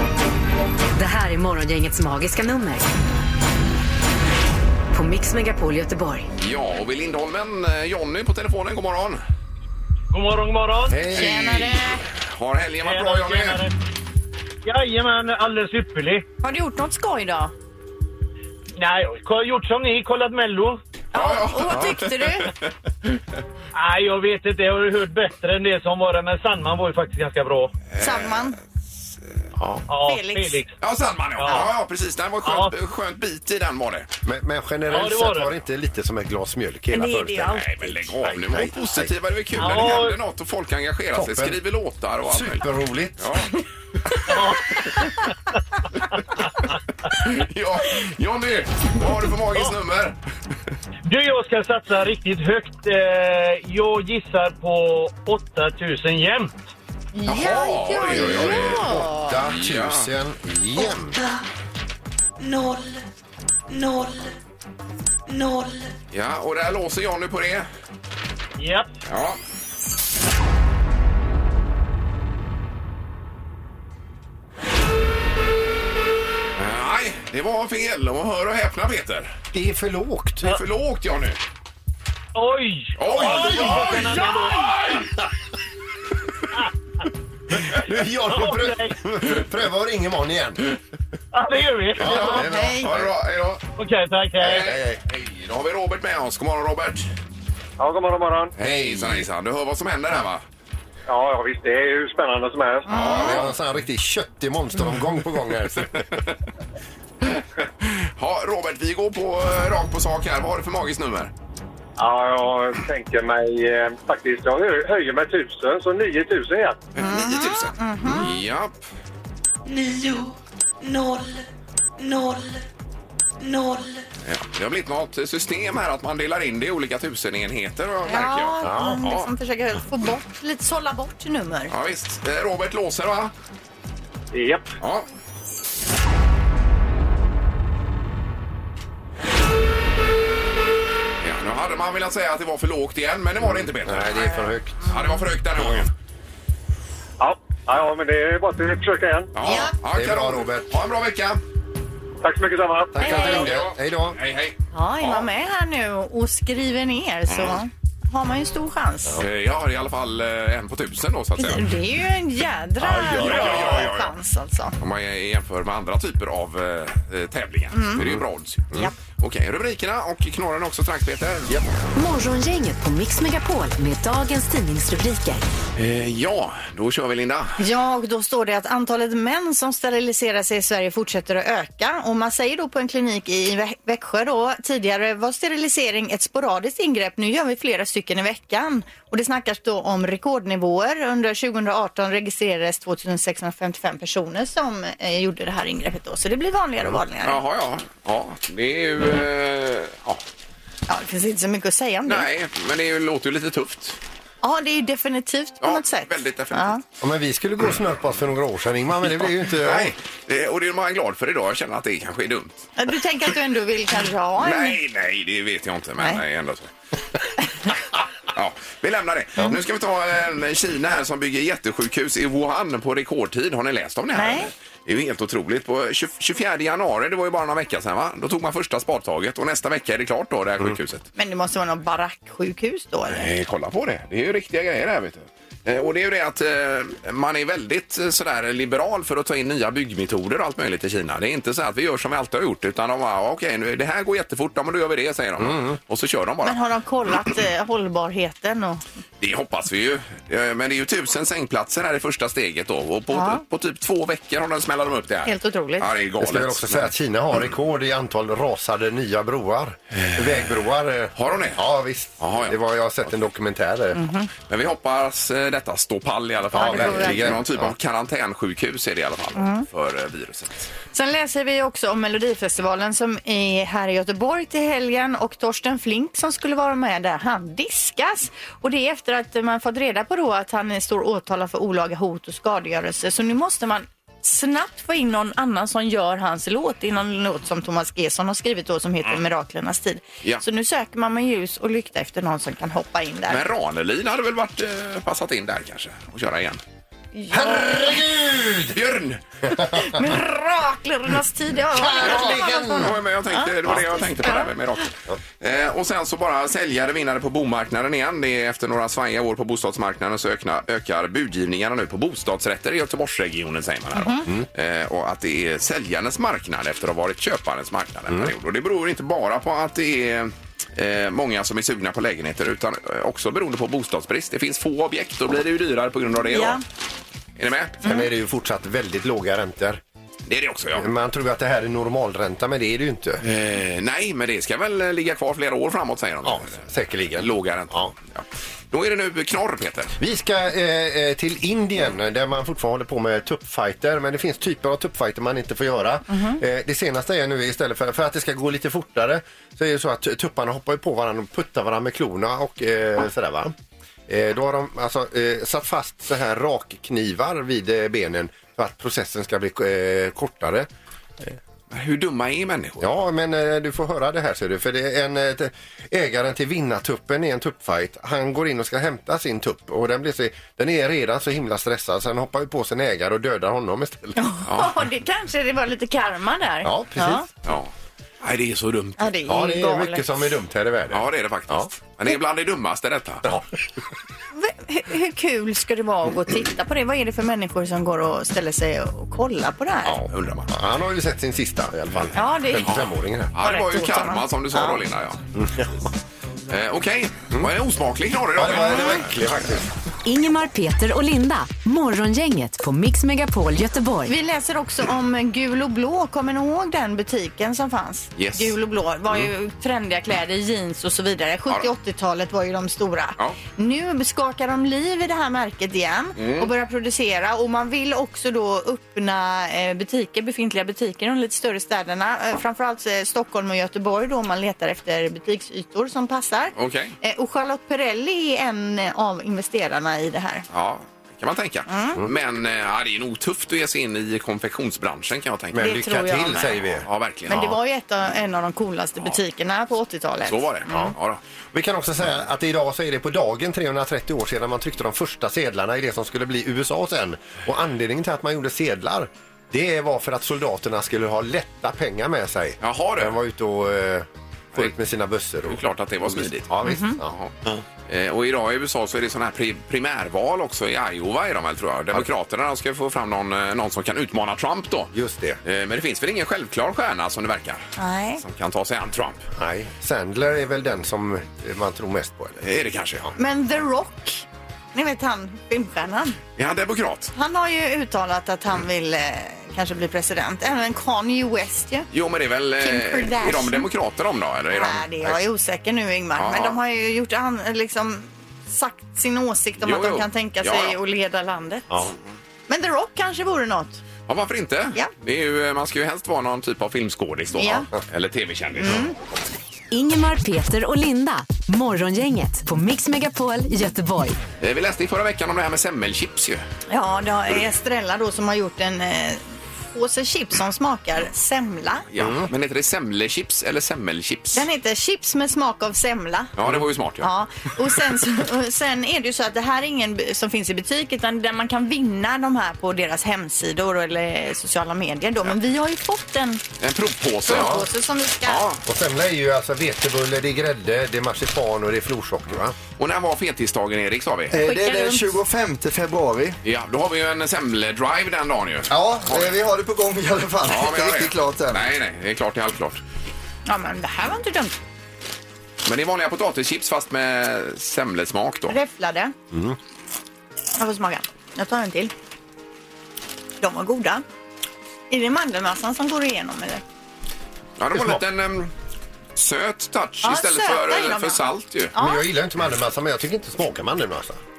Det här är Morgongängets magiska nummer. På Mix Megapol Göteborg. Ja, och vid Lindholmen, eh, Jonny på telefonen. God morgon. God morgon, god morgon. Tjenare! Har helgen varit bra, Jonny? Tjenare. Jajamän, alldeles ypperlig. Har du gjort något skoj då? Nej, jag har gjort som ni, kollat Mello. Ja, Och vad tyckte du? Nej, jag vet inte. Jag har ju hört bättre än det som var där, men Sandman var ju faktiskt ganska bra. Eh. Sandman? Ja, Felix. Ja, Sandman ja. ja. Ja, precis. Det var ett skönt, skönt bit i den var det. Men, men Ja, generellt det var sett det. var det inte lite som ett glas mjölk hela Men det är det föreställningen? Nej, men lägg av nu. Var Aj, aj, positiva. Det är väl kul när det Ja. händer något och folk engagerar sig. Toppen. Skriver låtar och allt möjligt. Superroligt. Ja. ja, Jonny, vad har du för magiskt nummer? Du, jag ska satsa riktigt högt. Eh, Jag gissar på 8000 jämnt. Jaha, oj, oj, oj. ja. 8000 jämnt. noll, noll, noll. Ja, och där låser Jonny på det. Japp. Ja. Nej, det var fel. Och hör och häpna, Peter. Det är för lågt. Det är för lågt, Jonny. Oj! Oj, oj, oj! Jag prö- pröva att ringa imorgon igen. Ja, det gör vi. Ja, det är bra. hej. Ha det bra. Hej då. Okej, tack. Hej, Hej. hej, hej. Då har vi Robert med oss. God morgon, Robert. Ja, god morgon, morgon. Hejsan, hejsan. Du hör vad som händer här, va? Ja, ja, visst, det är ju spännande som helst. Ja, vi har en sån här riktig köttig monsteromgång på gång här. Ja, Robert, vi går på eh, rakt på sak här. Vad har du för magiskt nummer? Ja, jag tänker mig eh, faktiskt, jag hö- höjer med tusen, så 9000 igen. Mm-hmm. 9000. Eh, Japp. Nio, noll, noll, noll. Ja. Det har blivit något system här att man delar in det i olika tusenenheter, märker jag. Ja, man ja. liksom försöker få bort, lite sålla bort nummer. Ja, visst. Eh, Robert låser, va? Japp. Ja. Ja, nu hade man velat säga att det var för lågt igen, men det var det inte, Peter. Nej, det är för högt. Ja, det var för högt den här gången. Ja. Ja, ja, men det är bara att försöka igen. Ja, ja Det är bra, kanon. Robert. Ha en bra vecka. Tack så mycket, samma. Tack för att du Hej ringde. då. Hej då. Hej, hej. Ja, är man med här nu och skriver ner så Mm. har man ju stor chans. Eh, Jag har i alla fall eh, en på tusen då, så att säga. Det är ju en jädra ja, ja, ja, ja. chans alltså. Om man jämför med andra typer av eh, eh, tävlingar. För det är ju bra odds. Mm. Japp. Okej, rubrikerna och knorren också strax, Peter. Morgongänget på Mix Megapol med dagens tidningsrubriker. Eh, ja, då kör vi, Linda. Ja, och då står det att antalet män som steriliserar sig i Sverige fortsätter att öka. Och man säger då på en klinik i Vä- Växjö då, tidigare var sterilisering ett sporadiskt ingrepp. Nu gör vi flera stycken i veckan. Och det snackas då om rekordnivåer. Under 2018 registrerades 2655 personer som eh, gjorde det här ingreppet då. Så det blir vanligare och vanligare. Ja, Jaha, ja. Ja, det är ju... Eh, ja. det finns inte så mycket att säga om det. Nej, men det är ju, låter ju lite tufft. Ja, det är ju definitivt på Ja, något sätt. väldigt definitivt. Ja. Ja, men vi skulle gå och snörpa oss för några år sedan, Ingmar, men det blev ju inte... Nej, det, och det är man glad för idag. Jag känner att det kanske är dumt. Ja, Du tänker att du ändå vill kanske ha en... Nej, nej, det vet jag inte. Men Nej. nej. ändå så. Ja, vi lämnar det. Nu ska vi ta eh, Kina här som bygger jättesjukhus i Wuhan på rekordtid. Har ni läst om det här? Nej. eller? Det är ju helt otroligt. På 20 24 januari, det var ju bara några veckor sedan, va? då tog man första spadtaget och nästa vecka är det klart då, det här sjukhuset. Men det måste vara någon baracksjukhus då eller? Eh, kolla på det. Det är ju riktiga grejer det här, vet du. Eh, Och det är ju det att eh, man är väldigt eh, sådär liberal för att ta in nya byggmetoder och allt möjligt i Kina. Det är inte så att vi gör som vi alltid har gjort utan de bara, "Ah, okej, nu det här går jättefort, ja men då gör vi det, säger de. Och så kör de bara. Men har de kollat eh, hållbarheten? Och... Det hoppas vi ju. Eh, Men det är ju tusen sängplatser här i första steget då. Och på, Ja. på typ två veckor har de smällt upp det här. Helt otroligt. Ja, det är Jag galet. ska väl också säga att Kina har rekord i antal rasade nya broar. Vägbroar. eh. Har de det? Ja, visst. Jaha, ja. Mhm. Det var, jag har sett en dokumentär eh. där. Men vi hoppas eh, detta står pall i alla fall. Ja, det får vi verkligen. verkligen. Mm. Någon typ av karantänsjukhus är det i alla fall för eh, viruset. Sen läser vi också om Melodifestivalen som är här i Göteborg till helgen och Torsten Flink som skulle vara med där, han diskas. Och det är efter att man fått reda på då att han står åtalad för olaga hot och skadegörelse. Så nu måste man snabbt få in någon annan som gör hans låt. Det är någon låt som Thomas Gesson har skrivit då som heter Miraklernas tid. Ja. Så nu söker man med ljus och lykta efter någon som kan hoppa in där. Men Ranelid hade väl varit, eh, passat in där kanske och köra igen. Herregud! Björn! Miraklernas tid, det har jag aldrig hört Det talas var om. men jag tänkte, det var det jag tänkte på där med mirakel. Eh, och sen så bara säljare vinnare på bomarknaden igen. Det är efter några svajiga år på bostadsmarknaden så ökna, ökar budgivningarna nu på bostadsrätter i Göteborgsregionen säger man här då. eh, Och att det är säljarens marknad efter att ha varit köparens marknad en period. Och det beror inte bara på att det är Eh, många som är sugna på lägenheter utan eh, också beroende på bostadsbrist. Det finns få objekt, då blir det ju dyrare på grund av det. Ja. Då. Är ni med? Sen är det ju fortsatt väldigt låga räntor. Det är det också ja. Man tror ju att det här är normalränta, men det är det ju inte. Eh, nej, men det ska väl eh, ligga kvar flera år framåt säger de. Ja, säkerligen. Låga räntor. Ja. Ja. Då är det nu knorr, Peter. Vi ska eh, eh, till Indien där man fortfarande håller på med tuppfighter men det finns typer av tuppfighter man inte får göra. eh, det senaste är nu istället för, för att det ska gå lite fortare så är det så att tupparna hoppar ju på varandra och puttar varandra med klorna och eh, sådär va. Eh, då har de alltså, eh, satt fast så här rakknivar vid eh, benen för att processen ska bli eh, kortare. Hur dumma är människor? Ja, men eh, du får höra det här ser du. För det är en, eh, t- ägaren till vinnartuppen i en tuppfight. Han går in och ska hämta sin tupp och den, blir så, den är redan så himla stressad så han hoppar ju på sin ägare och dödar honom istället. Ja. det kanske det var lite karma där. Ja, precis. Ja, Ja, Ja. Nej, det är så dumt. Ja, det är, det är galet. mycket som är dumt här i världen. Ja, det är det faktiskt. Men det är bland det dummaste detta. Ja. V- Hur, hur kul ska det vara att gå och titta på det? Vad är det för människor som går och ställer sig och kollar på det här? Ja, undrar man. Han har ju sett sin sista i alla fall. Ja, det- 55-åringen här. Ja, det var ju Rätt åt karma honom. som du sa då, Linda. Ja. Eh, Okej, var det en osmaklig knorr idag? Ja, det var det var äcklig faktiskt. Ingemar, Peter och Linda. Morgongänget på Mix Megapol Göteborg. Vi läser också om gul och blå. Kommer ni ihåg den butiken som fanns? Yes. Mm. Gul och blå var ju trendiga kläder, jeans och så vidare. 70-80-talet var ju de stora. Ja. Nu skakar de liv i det här märket igen Mm. och börjar producera. Och man vill också då öppna eh, butiker, befintliga butiker i de lite större städerna. Eh, Framförallt eh, Stockholm och Göteborg då om man letar efter butiksytor som passar. Okej. Eh, Och Charlotte Perrelli är en eh, av investerarna i det här. Ja, det kan man tänka. Mm. Men eh, ja, det är nog tufft att ge sig in i konfektionsbranschen kan jag tänka Men Det mig. lycka tror jag till med. säger vi. Ja, verkligen. Men det Ja. var ju ett av, en av de coolaste butikerna på 80-talet. Så var det. Ja, ja, då. Vi kan också säga att idag så är det på dagen 330 år sedan man tryckte de första sedlarna i det som skulle bli USA sen. Och anledningen till att man gjorde sedlar det var för att soldaterna skulle ha lätta pengar med sig. Jaha, du. De var ute och eh, få ut med sina bössor. Det är Och... klart att det var smidigt. Mm-hmm. Ja, visst. Jaha. Eh, Och idag i USA så är det sådana här pri- primärval också i Iowa är de väl tror jag. Demokraterna ska få fram någon, eh, någon som kan utmana Trump då. Just det. Eh, Men det finns väl ingen självklar stjärna som det verkar Nej. som kan ta sig an Trump. Nej, Sandler är väl den som eh, man tror mest på. Eller? Eh, Är det kanske ja. Men The Rock, ni vet han filmstjärnan, Är han demokrat? han har ju uttalat att han vill eh, kanske bli president. Även Kanye West ju. Jo men det är väl... eh, Kim Kardashian. Är de demokrater de då? Eller är Nej, det de... är jag är osäker nu Ingmar. Ja. Men de har ju gjort an, liksom sagt sin åsikt om Jo, att de jo. kan tänka Ja, sig ja. att leda landet. Men The Rock kanske vore något. Ja, varför inte? Ja. Det är ju, eh, man ska ju helst vara någon typ av filmskådis då. Ja. Mm. va? Eller tv-kändis. Ingemar, Peter och Linda. Morgongänget på Mix Megapol Göteborg. Eh, Vi läste i förra veckan om det här med semmelchips ju. Ja, det är Estrella då som har gjort en eh, påse chips som smakar semla. Ja. Mm. Men heter det semlechips eller semmelchips? Den heter Chips med smak av semla. Ja, det var ju smart ja. Ja, och sen, så- och sen är det ju så att det här är ingen b- som finns i butik utan där man kan vinna de här på deras hemsidor eller sociala medier då. Men vi har ju fått en En provpåse. ja. påse som vi ska... Ja, Och semla är ju alltså vetebulle, det är grädde, det är marsipan och det är florsocker. Va? Och när var fetisdagen Erik sa vi? Eh, Det Skicka är den runt. 25 februari. Ja, då har vi ju en semle-drive den dagen ju. Ja, eh, vi har det på gång i alla fall. Ja, vi det har är riktigt klart än. Nej, nej, det är klart, det är halvklart. Ja, men det här var inte dumt. Men det är vanliga potatischips fast med semlesmak då. Räfflade. Mm. Jag får smaka. Jag tar en till. De var goda. Är det mandelmassan som går igenom eller? Ja, de har en liten em, söt touch Ja, istället söta för, är de, för ja. salt ju. Ja. Men jag gillar inte mandelmassa, men jag tycker inte det smakar mandelmassa.